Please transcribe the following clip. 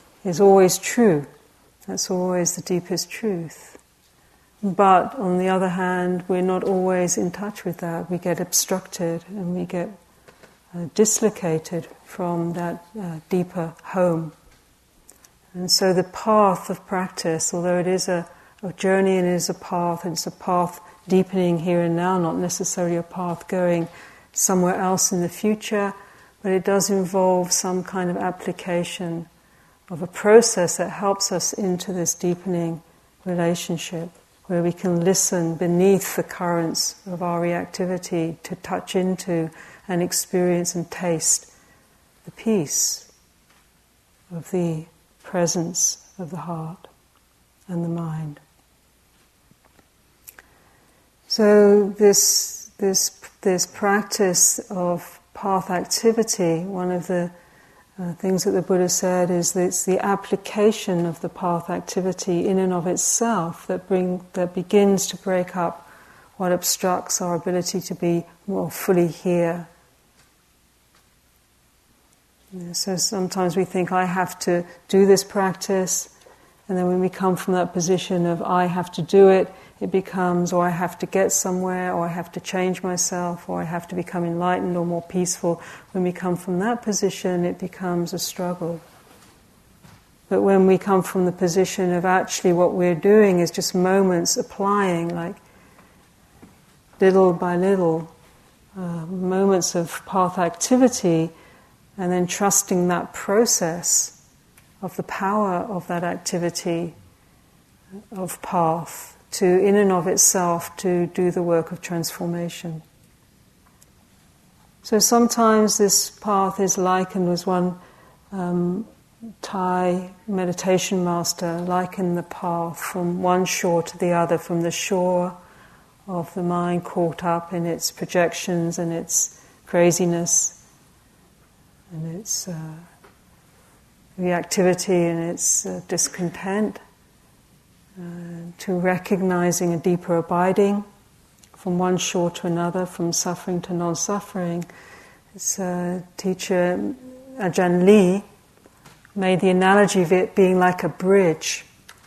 is always true. That's always the deepest truth. But on the other hand, we're not always in touch with that. We get obstructed and we get uh, dislocated from that uh, deeper home. And so the path of practice, although it is a, a journey and it is a path, it's a path deepening here and now, not necessarily a path going somewhere else in the future, but it does involve some kind of application of a process that helps us into this deepening relationship, where we can listen beneath the currents of our reactivity to touch into and experience and taste the peace of the presence of the heart and the mind. So this this this practice of path activity, one of the uh, things that the Buddha said is that it's the application of the path activity in and of itself that bring that begins to break up what obstructs our ability to be more fully here so sometimes we think, I have to do this practice, and then when we come from that position of I have to do it, it becomes, or I have to get somewhere, or I have to change myself, or I have to become enlightened or more peaceful. When we come from that position, it becomes a struggle. But when we come from the position of actually what we're doing is just moments applying, like little by little, uh, moments of path activity and then trusting that process of the power of that activity of path to, in and of itself, to do the work of transformation. So sometimes this path is likened as one um, Thai meditation master likened the path from one shore to the other, from the shore of the mind caught up in its projections and its craziness and its uh, reactivity and its uh, discontent, uh, to recognizing a deeper abiding from one shore to another, from suffering to non suffering. Its uh, teacher Ajahn Lee made the analogy of it being like a bridge,